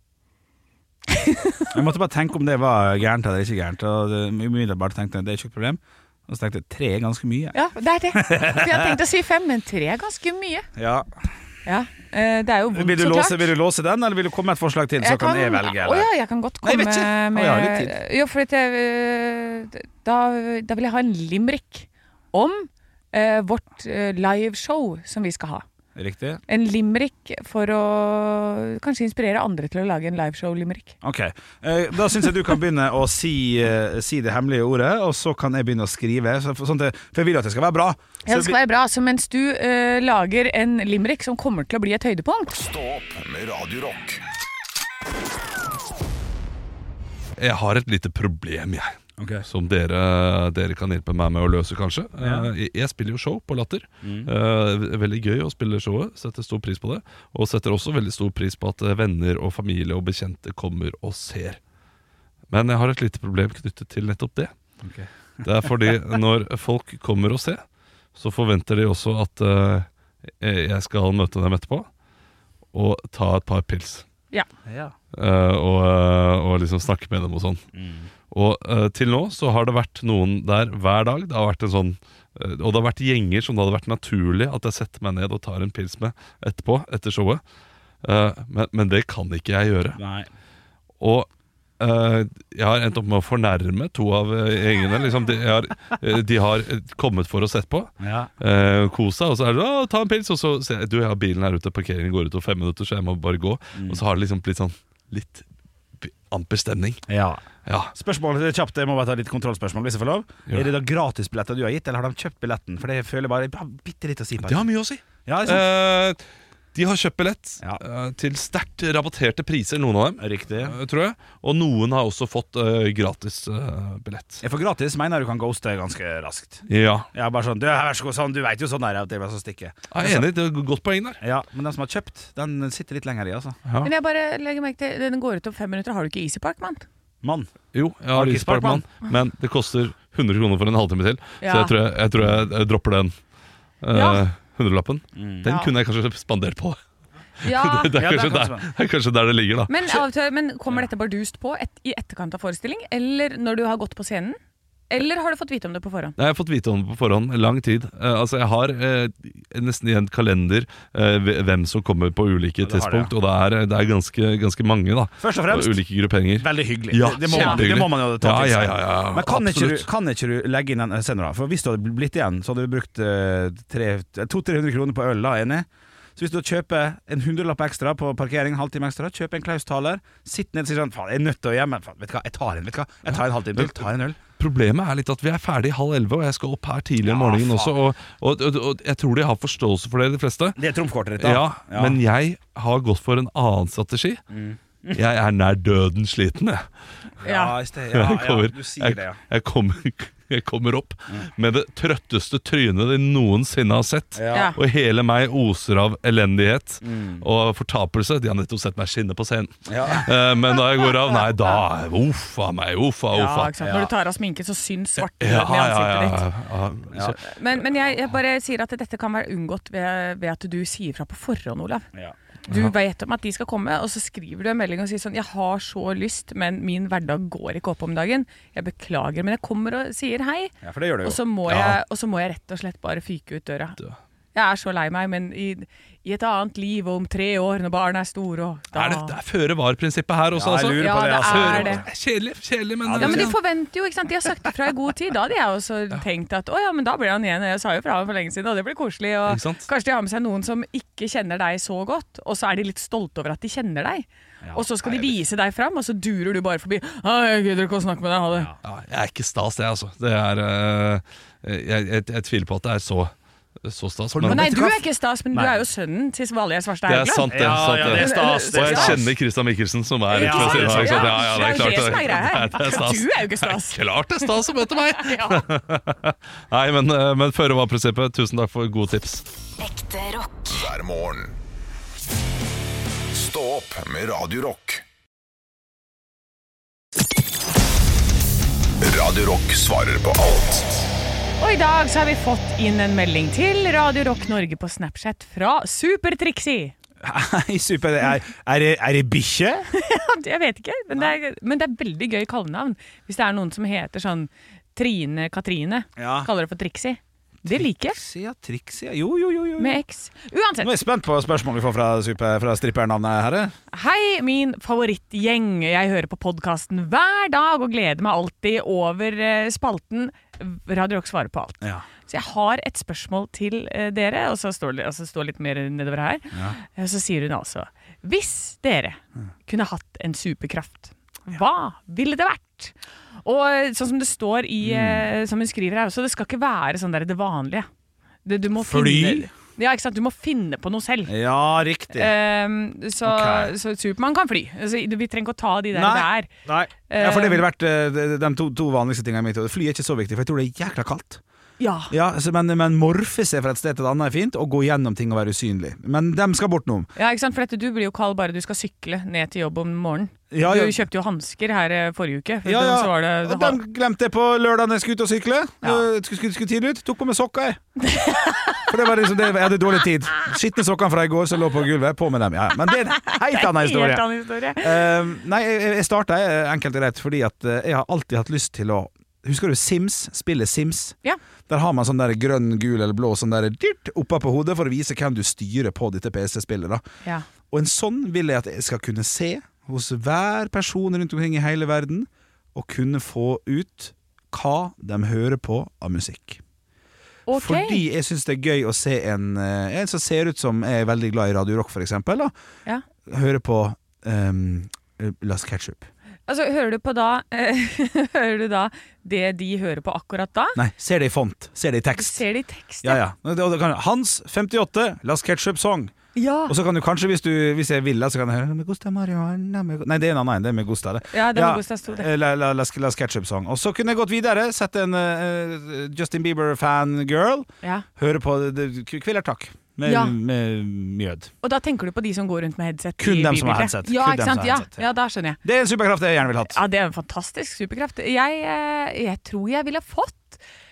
Jeg måtte bare tenke om det var gærent eller ikke gærent. Og det- umiddelbart tenkte jeg det er ikke noe problem. Og så tenkte jeg tre er ganske mye. Ja, det er det. For jeg hadde tenkt å si fem, men tre er ganske mye. Ja. Ja, eh, Det er jo Vil, vondt, du så låse, klart. vil du låse den, eller vil du komme med et forslag til, så Jeg kan, jeg velge? Å Eller? ja, jeg kan godt Nei, jeg komme vet ikke. med Å, jeg har litt tid. Jo, fordi at jeg, eh, da, da vil jeg ha en limerick om eh, vårt eh, liveshow som vi skal ha. Riktig. En limerick for å kanskje inspirere andre til å lage en liveshow-limerick. Ok, eh, Da syns jeg du kan begynne å si, eh, si det hemmelige ordet, og så kan jeg begynne å skrive. Så, for, sånn at jeg- for jeg vil jo at det skal være bra. Så Ja, det vi- skal være bra. Så mens du eh, lager en limerick som kommer til å bli et høydepunkt Stå opp med Radio Rock. Jeg har et lite problem, jeg. Ok. Som dere, dere kan hjelpe meg med å løse, kanskje. Ja. Eh, Jeg, jeg spiller jo show på Latter. Eh, ve- veldig gøy å spille showet. Setter stor pris på det. Og setter også veldig stor pris på at eh, venner og familie og bekjente kommer og ser. Men jeg har et lite problem knyttet til nettopp det. Ok. Det er fordi når folk kommer og ser, så forventer de også at eh, jeg skal møte dem etterpå og ta et par pils. Ja. Eh, og, eh, og liksom snakke med dem og sånn. Mm, Og eh, til nå så har det vært noen der hver dag. Det har vært en sånn eh, Og det har vært gjenger som det hadde vært naturlig at jeg setter meg ned og tar en pils med etterpå, etter showet. Eh, men, men det kan ikke jeg gjøre. Nei. Og eh, jeg har endt opp med å fornærme to av eh, gjengene. Liksom, de, jeg har, eh, de har eh, kommet for å sette på. Ja. Uh, kosa, og så er det sånn, «Å, ta en pils, og så sier jeg du, jeg har bilen her ute, parkeringen går ut om fem minutter, så jeg må bare gå. Og så har det liksom blitt sånn litt b- amper stemning. ja. Ja. Spørsmålet er kjapt, jeg må bare ta litt kontrollspørsmål hvis jeg får lov. Ja. Er det da gratisbilletter du har gitt, eller har de kjøpt billetten? For det føler jeg bare jeg har bitte litt å si på. Det har mye å si. Ja, ikke sant? Eh, de har kjøpt billett Ja. eh, til sterkt rabatterte priser, noen av dem, Riktig. eh, tror jeg. Og noen har også fått eh, gratis eh, billett. Jeg får gratis, mener jeg du kan ghoste ganske raskt. Ja. Ja, bare sånn, du, vær så god, sånn, du vet jo sånn er det, at det er bare så stikke. Jeg er enig, det er et godt poeng der. Ja, men den som har kjøpt, den sitter litt lenger i, altså. Men jeg bare legger merke til Den går ut om fem minutter. Har du ikke Easy Park, mann? Mann. Jo, jeg har Markus Lise Parkman, men det koster 100 kroner for en halvtime til. Så Ja. jeg tror jeg, jeg, tror jeg eh, dropper den eh, Ja. hundrelappen. Mm. Den Ja. kunne jeg kanskje spandert på. Ja. Ja, Det er det er kanskje der, kanskje- det er kanskje der det ligger, da. Men, avtale, men kommer dette bardust på et, i etterkant av forestilling, eller når du har gått på scenen? Eller har du fått vite om det på forhånd? Nei, Jeg har fått vite om det på forhånd lang tid. Eh, altså Jeg har eh, nesten i en kalender eh, hvem som kommer på ulike det har du, tidspunkt, og det er, eh, det er ganske, ganske mange, da. Først og fremst, Og ulike grupperinger. Veldig hyggelig. Ja, det, det, må man, det kjempehyggelig. må man jo ta til Ja, seg. ja, ja, ja, Men kan ikke, du, absolutt. kan ikke du legge inn en eh, sender, da? For hvis du hadde blitt igjen, så hadde du brukt eh, tre- 200-300 kroner på øl, da, enig? Så hvis du kjøper en hundrelapp ekstra på parkering, en halvtime ekstra, kjøp en Klaus Thaler, sitt ned og si sånn Faen, jeg er nødt til å hjem, men faen, vet du hva, jeg tar en, vet du hva. Jeg tar en halvtime til, tar en øl. Problemet er litt at vi er ferdig halv elleve, og jeg skal opp her tidlig Ja, om faen. morgenen også. Og, og, og, og jeg tror de har forståelse for det, de fleste. Det er trumfkortet ditt, da. Ja, men jeg har gått for en annen strategi. Mm. Jeg er nær døden sliten, jeg. ja, i sted, ja, jeg, ja, kommer, du sier jeg, det, ja. Mm. jeg, kommer, jeg kommer opp med det trøtteste trynet de noensinne har sett. Ja. Og hele meg oser av elendighet og fortapelse. De har nettopp sett meg skinne på scenen. Mm. Ja. Eh, men da jeg går av, nei, da er- Uff a meg, uff a Ja, uff ikke sant? Når du tar av sminken, så syns svart i Ja, ja, ansiktet ja, ditt. ja, ja. Så, Men, men jeg, jeg bare sier at dette kan være unngått ved, ved at du sier fra på forhånd, Olav. Ja. Du vet om at de skal komme, og så skriver du en melding og sier sånn Jeg har så lyst, men min hverdag går ikke opp om dagen. Jeg beklager, men jeg kommer og sier hei. ja, for det gjør det Og jo. så må, Ja. jeg, og så må jeg rett og slett bare fyke ut døra. Dø. Jeg er så lei meg, men i, i et annet liv og om tre år, når barna er store og da Er det, det er føre var-prinsippet her Ja, også, jeg altså? lurer Ja, på det, det altså. er det. Kjedelig, kjedelig, men, Ja, men de forventer jo, ikke sant. De har sagt ifra i god tid. Da hadde jeg også tenkt at å ja, men da blir han igjen. Jeg sa jo fra for lenge siden, og det blir koselig. Og Ikke sant? kanskje de har med seg noen som ikke kjenner deg så godt, og så er de litt stolte over at de kjenner deg. og så skal de vise deg fram, og så durer du bare forbi. «Å, 'Jeg gidder ikke å snakke med deg, ha det'. Ja, jeg er ikke stas, jeg, altså. Det er, eh, jeg, jeg, jeg tviler på at det er så, så stas. For men- Å nei, vet du du hva? er ikke stas, men du Nei. er jo sønnen til Valgerd Svarstad det er Haugland. sant, det. Ja, sant, ja, det er stas. Det Og er jeg stas. kjenner Christian Mikkelsen, som er Ikke sant? representert. Ja, Ja, ja, ja, det er klart det som er greia her. Det er stas. Du er jo ikke stas. Det er klart det er stas å møte meg! Ja. Nei, men, eh, men føre var-prinsippet, tusen takk for gode tips. Ekte rock. hver morgen. Stå opp med Radio Rock. Radio Rock svarer på alt Og i dag så har vi fått inn en melding til Radio Rock Norge på Snapchat fra Super-Trixie. Nei, super, er, er, det- er det bikkje? Jeg vet ikke, men det, er, men det er veldig gøy kallenavn. Hvis det er noen som heter sånn Trine Katrine, Ja. kaller det for Trixie. Det liker jeg. Trixie, ja, Trixie. ja. Jo, jo, jo. jo. Med X. Nå er Uansett. jeg spent på spørsmålet vi får fra, super- fra strippernavnet her. Hei, min favorittgjeng. Jeg hører på podkasten hver dag og gleder meg alltid over eh, spalten Radio Rock svarer på alt. Ja. Så jeg har et spørsmål til eh, dere, og så står det altså, står litt mer nedover her. Eh, Så sier hun altså Hvis dere Mm. kunne hatt en superkraft, hva ville det vært? Og eh, sånn som det står i Mm. eh, Som hun skriver her også, det skal ikke være sånn der det vanlige. Det, du må Fly? Finne, ja, ikke sant. Du må finne på noe selv. ja, riktig. Ehm, så, Ok. så Supermann kan fly. Altså, vi trenger ikke å ta de der det Nei. er. Nei. Ja, for det ville vært eh, de- de to, to vanligste tingene i mitt hode. Fly er ikke så viktig, for jeg tror det er jækla kaldt. Ja. Ja, altså, men, men morfe seg fra et sted til et annet er fint, og gå gjennom ting og være usynlig. Men dem skal bort nå. ja, ikke sant. For dette, du blir jo kald bare du skal sykle ned til jobb om morgenen. Ja, ja. Du kjøpte jo hansker her eh, forrige uke. for Ja, da ja. Så var det, Og dem glemte jeg på lørdagen jeg skulle ut og sykle. Ja. Eh, Skulle, skulle, skulle tidlig ut. Tok på meg sokker, jeg. For det var liksom det, jeg hadde dårlig tid. Skitne sokkene fra i går som lå på gulvet. På med dem, ja. ja. Men det er en helt annen historie. Helt annen historie. Eh, nei, jeg, jeg starta eh, enkelt og greit fordi at eh, jeg har alltid hatt lyst til å Husker du Sims? Spillet Sims? Ja. Der har man sånn der grønn, gul eller blå sånn der dyrt oppa på hodet for å vise hvem du styrer på dette PC-spillet. da Ja. Og en sånn vil jeg at jeg skal kunne se hos hver person rundt omkring i hele verden, og kunne få ut hva de hører på av musikk. Ok. Fordi jeg syns det er gøy å se en, eh, en som ser ut som jeg er veldig glad i Radio Rock, for eksempel, da, Ja. høre på ehm, Last Ketchup. Altså, hører du på da eh, Hører du da det de hører på akkurat da? Nei, ser det i font. Ser det i Du tekst. ser det i tekst, Ja, ja. Og da kan jeg- Hans 58, Last Ketchup Song. Ja. Og så kan du kanskje, hvis, du, hvis jeg vil, det, så kan jeg høre Med Gusta Marihuana med Gu-" Nei, det er en annen. Det er med Gusta. Det. Ja, det er med Gusta, sto det. eh, La, la, la, la Ketchup Song. Og så kunne jeg gått videre, sett en eh, Justin Bieber-fangirl, Ja. høre på det- det- Kveler takk. Med, Ja. med mjød. Og da tenker du på de som går rundt med headset? Kun i dem som har bilbildet. headset. Ja, Kun dem ikke sant? som har Ja, headset, ja. ja, da skjønner jeg. Det er en superkraft jeg gjerne ville hatt. Ja, det er en fantastisk superkraft. Jeg, eh, jeg tror jeg ville fått